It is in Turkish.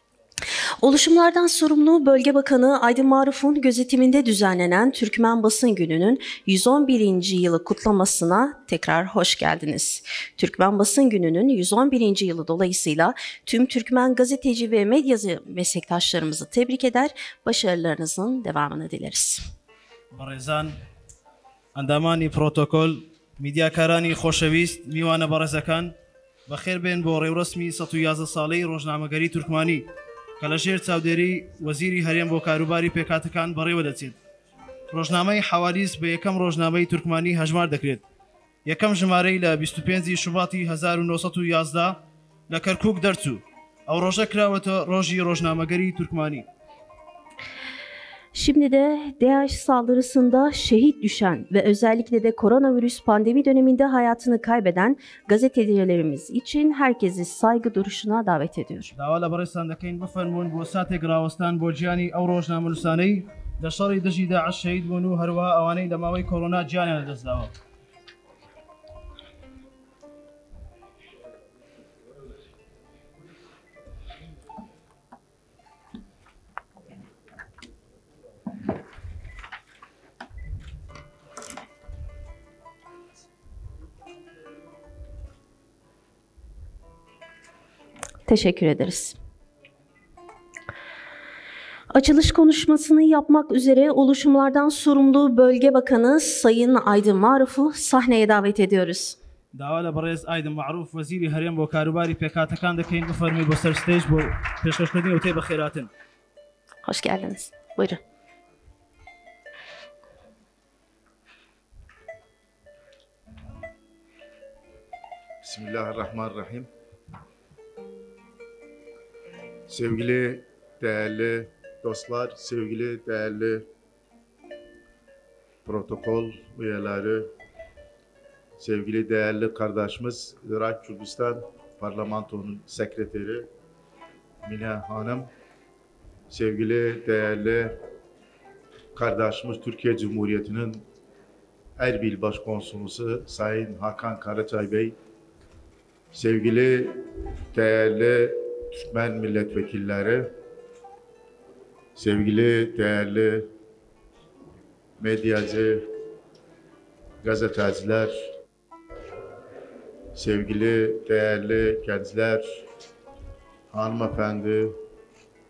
Oluşumlardan sorumlu Bölge Bakanı Aydın Maruf'un gözetiminde düzenlenen Türkmen Basın Günü'nün 111. yılı kutlamasına tekrar hoş geldiniz. Türkmen Basın Günü'nün 111. yılı dolayısıyla tüm Türkmen gazeteci ve medya meslektaşlarımızı tebrik eder, başarılarınızın devamını dileriz. Barizan, Andamani Protokol میدیاکارانی خۆشەویست میوانە بەڕێزەکان. بەخێر بێن بۆ ڕێوڕسمی 111 ساڵەی ڕۆژنامەگەری تورکمانی. کە لە ژێر چاودێری وەزیری هەرێم بۆ کاروباری پێکاتەکان بەڕێوە دەچێت. ڕۆژنامەی حوالیز بە یەکەم ڕۆژنامەی تورکمانی هەژمار دەکرێت. یەکەم ژمارەی لە 25 شوباتی 1911 لە کەرکک دەرچوو. ئەو ڕۆژە کراوەتە ڕۆژی ڕۆژنامەگەری تورکمانی. Şimdi de DAEŞ saldırısında şehit düşen ve özellikle de koronavirüs pandemi döneminde hayatını kaybeden gazetecilerimiz için herkesi saygı duruşuna davet ediyor. داوا لە بەڕێستان دەکەین بفەرمونون بۆ ساتێک راوەستان بۆ جیانی ئەو ڕۆژنامەنووسانەی لە شەڕی دژی داعش شەید بوون و هەروەها ئەوانەی لە ماوەی Teşekkür ederiz. Açılış konuşmasını yapmak üzere oluşumlardan sorumlu Bölge Bakanı Sayın Aydın Maruf'u sahneye davet ediyoruz. داوا لە بەڕێز ئایدم معروف وەزیری هەرێم بۆ کاروباری پێکاتەکان دەکەین بفەرمی بۆ سەرستێژ بۆ پێشکەشکردنی وتێ بە خێراتن. Hoş geldiniz. Buyurun. Bismillahirrahmanirrahim. Sevgili değerli dostlar, sevgili değerli protokol üyeleri, sevgili değerli kardeşimiz Irak Kürdistan Parlamento'nun sekreteri Mine Hanım, sevgili değerli kardeşimiz Türkiye Cumhuriyeti'nin Erbil Başkonsolosu Sayın Hakan Karaçay Bey, sevgili değerli Türkmen milletvekilleri, sevgili değerli medyacı, gazeteciler, sevgili değerli gençler, hanımefendi,